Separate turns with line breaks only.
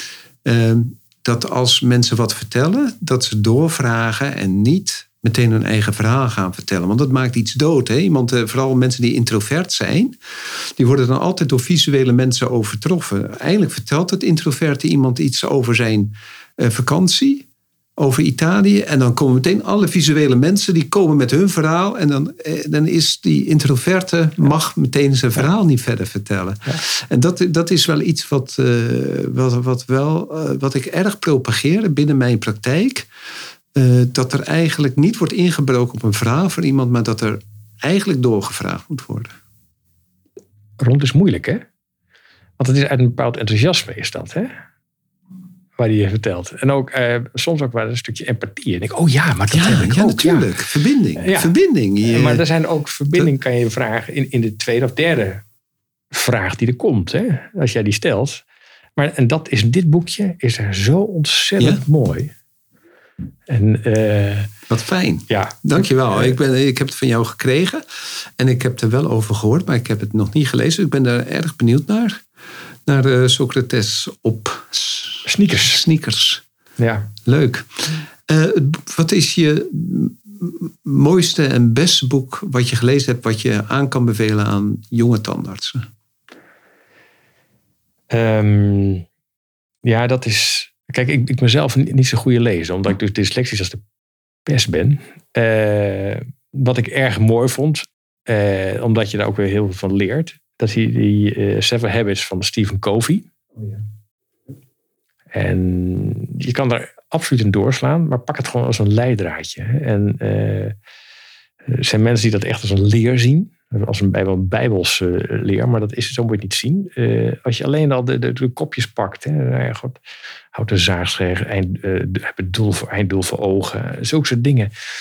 Eh, dat als mensen wat vertellen, dat ze doorvragen en niet meteen hun eigen verhaal gaan vertellen. Want dat maakt iets dood. Hè? Iemand, eh, vooral mensen die introvert zijn, die worden dan altijd door visuele mensen overtroffen. Eigenlijk vertelt het introverte iemand iets over zijn eh, vakantie, over Italië. En dan komen meteen alle visuele mensen die komen met hun verhaal. En dan, eh, dan is die introverte mag meteen zijn verhaal niet verder vertellen. En dat, dat is wel iets wat, eh, wat, wat, wel, eh, wat ik erg propageer binnen mijn praktijk. Dat er eigenlijk niet wordt ingebroken op een verhaal van iemand, maar dat er eigenlijk doorgevraagd moet worden.
Rond is moeilijk, hè? Want het is uit een bepaald enthousiasme, is dat, hè? Waar die je vertelt. En ook eh, soms ook wel een stukje empathie. En ik, oh ja, maar dat heb ik
ja
ook.
natuurlijk. Verbinding.
Ja.
Verbinding. Je-
Maar er zijn ook verbinding, kan je vragen, in, in de tweede of derde vraag die er komt, hè? Als jij die stelt. Maar en dat is dit boekje is er zo ontzettend
Ja.
mooi. En eh,
Wat fijn.
ja,
Dankjewel. Ik, ben, ik heb het van jou gekregen. En ik heb er wel over gehoord, maar ik heb het nog niet gelezen. Ik ben daar erg benieuwd naar. Naar eh, Socrates op
Sneakers.
sneakers.
ja.
Leuk. Eh, wat is je mooiste en beste boek wat je gelezen hebt... wat je aan kan bevelen aan jonge tandartsen?
Ehm, ja, dat is. Kijk, ik, ik ben zelf niet niet zo'n goede lezer, omdat ik dus dyslexisch als de pest ben. Eh, wat ik erg mooi vond, omdat je daar ook weer heel veel van leert, dat is die, eh, Seven Habits van Stephen Covey. En je kan daar absoluut in doorslaan, maar pak het gewoon als een leidraadje. En eh, er zijn mensen die dat echt als een leer zien. Als een bijbel, bijbels eh, leer, maar dat is zo moet je het niet zien. Als je alleen al de, de, de kopjes pakt. Hè, nou ja, God, houd de eind, eh, heb het doel voor, einddoel voor ogen. Zulke soort dingen.